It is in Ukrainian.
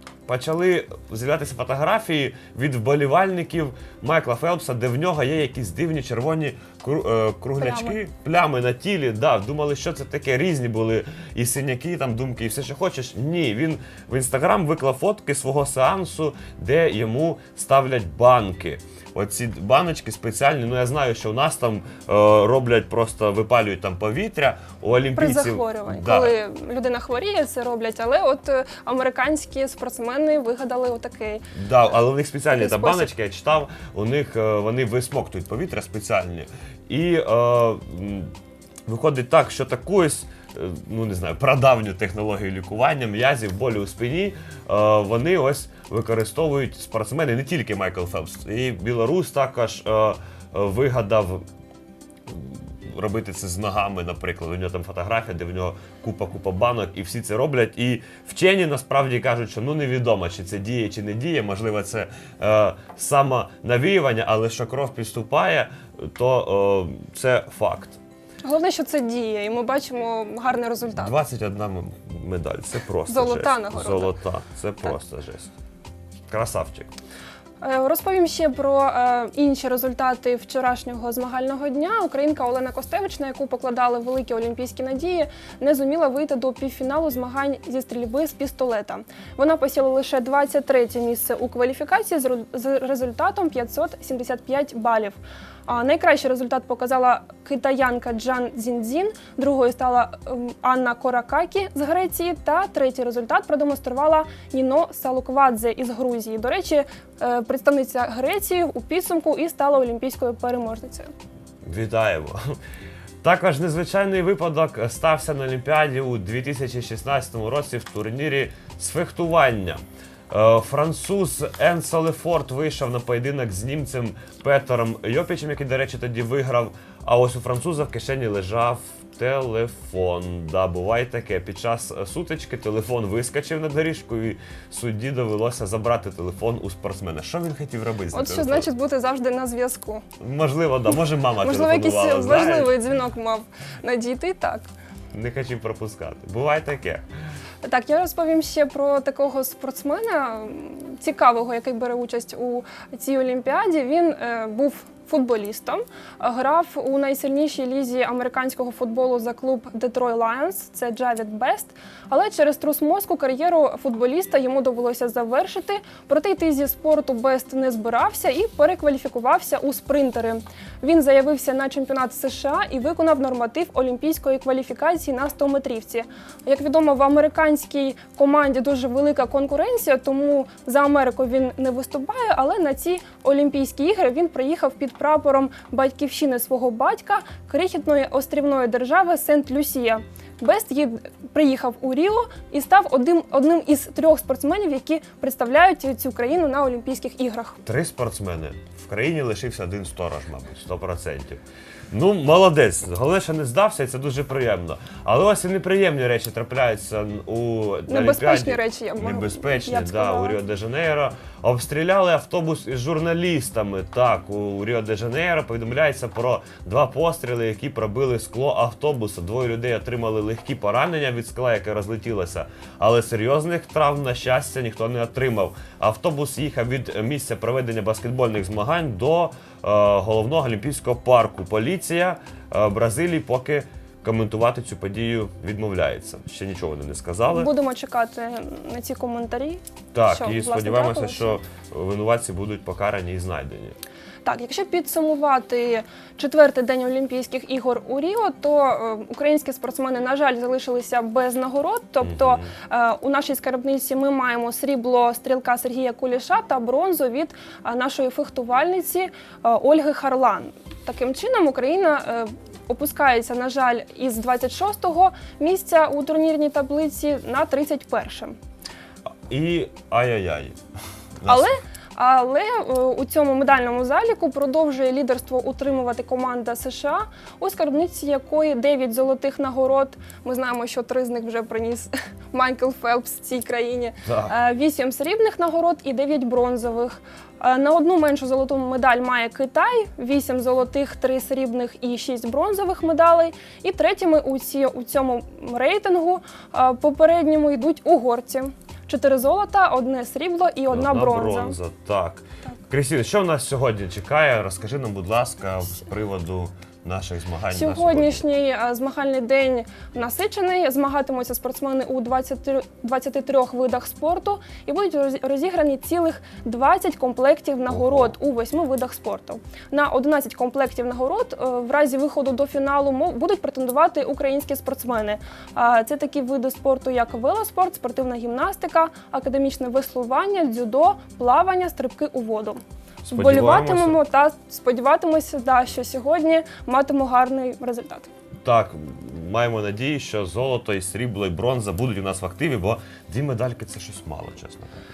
почали з'являтися фотографії від вболівальників Майкла Фелпса, де в нього є якісь дивні червоні е, круглячки, Плями. плями. на тілі. Да, думали, що це таке. Різні були і синяки, там думки, і все, що хочеш. Ні, він в інстаграм виклав фотки свого сеансу, де йому ставлять банки. Оці баночки спеціальні. Ну я знаю, що у нас там е, роблять просто випалюють там повітря. У При олімпійців захворюванні, Да. коли людина хворіє, це роблять. Але от е, американські спортсмени вигадали отакий. Да, але у них спеціальні та баночки, я читав, у них е, вони висмоктують повітря спеціальні. І е, м, виходить так, що таку ось, е, ну не знаю, прадавню технологію лікування м'язів, болю у спині, е, вони ось використовують спортсмени, не тільки Майкл Фелпс. І білорус також е, е, вигадав робити це з ногами, наприклад. У нього там фотографія, де в нього купа-купа банок, і всі це роблять. І вчені насправді кажуть, що ну невідомо, чи це діє, чи не діє. Можливо, це е, самонавіювання, але що кров підступає, то е, це факт. Головне, що це діє, і ми бачимо гарний результат. 21 м- медаль. Це просто Золота жесть. нагорода. Золота. Це просто жесть. Красавчик. Е, Розповім ще про е, інші результати вчорашнього змагального дня. Українка Олена Костевич, на яку покладали великі олімпійські надії, не зуміла вийти до півфіналу змагань зі стрільби з пістолета. Вона посіла лише 23 місце у кваліфікації з результатом 575 балів. А найкращий результат показала китаянка Джан Зіндзін, другою стала ем, Анна Коракакі з Греції, та третій результат продемонструвала Ніно Салуквадзе із Грузії. До речі, е, представниця Греції у підсумку і стала олімпійською переможницею. Вітаємо. Також незвичайний випадок стався на Олімпіаді у 2016 році в турнірі з фехтування. Е, Француз Енсо Лефорт вийшов на поєдинок з німцем Петером Йопічем, який, до речі, тоді виграв. А ось у француза в кишені лежав телефон. Да, буває таке. Під час сутички телефон вискочив на доріжку, і судді довелося забрати телефон у спортсмена. Що він хотів робити? з От що телефоном? значить бути завжди на зв'язку. Можливо, да. Може, мама Можливо, якийсь телефонувала, знаєш? важливий дзвінок мав надійти. Так Не хотів пропускати. Буває таке. Так, я розповім ще про такого спортсмена цікавого, який бере участь у цій олімпіаді. Він е, був футболістом, грав у найсильнішій лізі американського футболу за клуб Detroit Lions, це Джавід Бест. Але через трус мозку кар'єру футболіста йому довелося завершити. Проте йти зі спорту Бест не збирався і перекваліфікувався у спринтери. Він заявився на чемпіонат США і виконав норматив олімпійської кваліфікації на 100-метрівці. Як відомо, в американській команді дуже велика конкуренція, тому за Америку він не виступає. Але на ці Олімпійські ігри він приїхав під прапором батьківщини свого батька крихітної острівної держави Сент-Люсія. Бест приїхав у Ріо і став одним, одним із трьох спортсменів, які представляють цю країну на Олімпійських іграх. Три спортсмени. В країні лишився один сторож, мабуть, 100%. Ну, молодець. Головне, що не здався, і це дуже приємно. Але ось і неприємні речі трапляються у на Небезпечні Олімпіаді. речі, я б мог- Небезпечні, я б да, сказала. у Ріо-де-Жанейро. Обстріляли автобус із журналістами. Так, у Ріо-де-Жанейро повідомляється про два постріли, які пробили скло автобуса. Двоє людей отримали легкі поранення від скла, яке розлетілося. Але серйозних травм, на щастя, ніхто не отримав. Автобус їхав від місця проведення баскетбольних змагань до е, головного олімпійського парку. Поліція е, Бразилії поки коментувати цю подію відмовляється. Ще нічого вони не сказали. Будемо чекати на ці коментарі. Так, що, і власне, сподіваємося, трапилося. що винуватці будуть покарані і знайдені. Так, якщо підсумувати четвертий день Олімпійських ігор у Ріо, то е, українські спортсмени, на жаль, залишилися без нагород. Тобто е, у нашій скарбниці ми маємо срібло стрілка Сергія Куліша та бронзу від е, нашої фехтувальниці е, Ольги Харлан. Таким чином, Україна. е, Опускається, на жаль, із 26-го місця у турнірній таблиці на 31-ше. І ай-яй-яй. Але, але е, у цьому медальному заліку продовжує лідерство утримувати команда США, у скарбниці якої 9 золотих нагород. Ми знаємо, що три з них вже приніс Майкл Фелпс цій країні. Е, 8 срібних нагород і 9 бронзових. Е, На одну меншу золоту медаль має Китай, 8 золотих, 3 срібних і 6 бронзових медалей. І третіми у, цьому рейтингу попереднььому йдуть угорці. Чотири золота, одне срібло і одна, бронза. Так. Крістіна, що в нас сьогодні чекає? Розкажи нам, будь ласка, з приводу наших змагань. Сьогоднішній е, змагальний день насичений. Змагатимуться спортсмени у 20, 23 видах спорту і будуть роз- розіграні цілих 20 комплектів нагород у 8 видах спорту. На 11 комплектів нагород е, в разі виходу до фіналу мо- будуть претендувати українські спортсмени. А Це такі види спорту, як велоспорт, спортивна гімнастика, академічне веслування, дзюдо, плавання, стрибки у воду. Вболіватимемо та сподіватимемося, да, що сьогодні матимемо гарний результат. Так, маємо надію, що золото і срібло і бронза будуть у нас в активі, бо дві медальки це щось мало, чесно.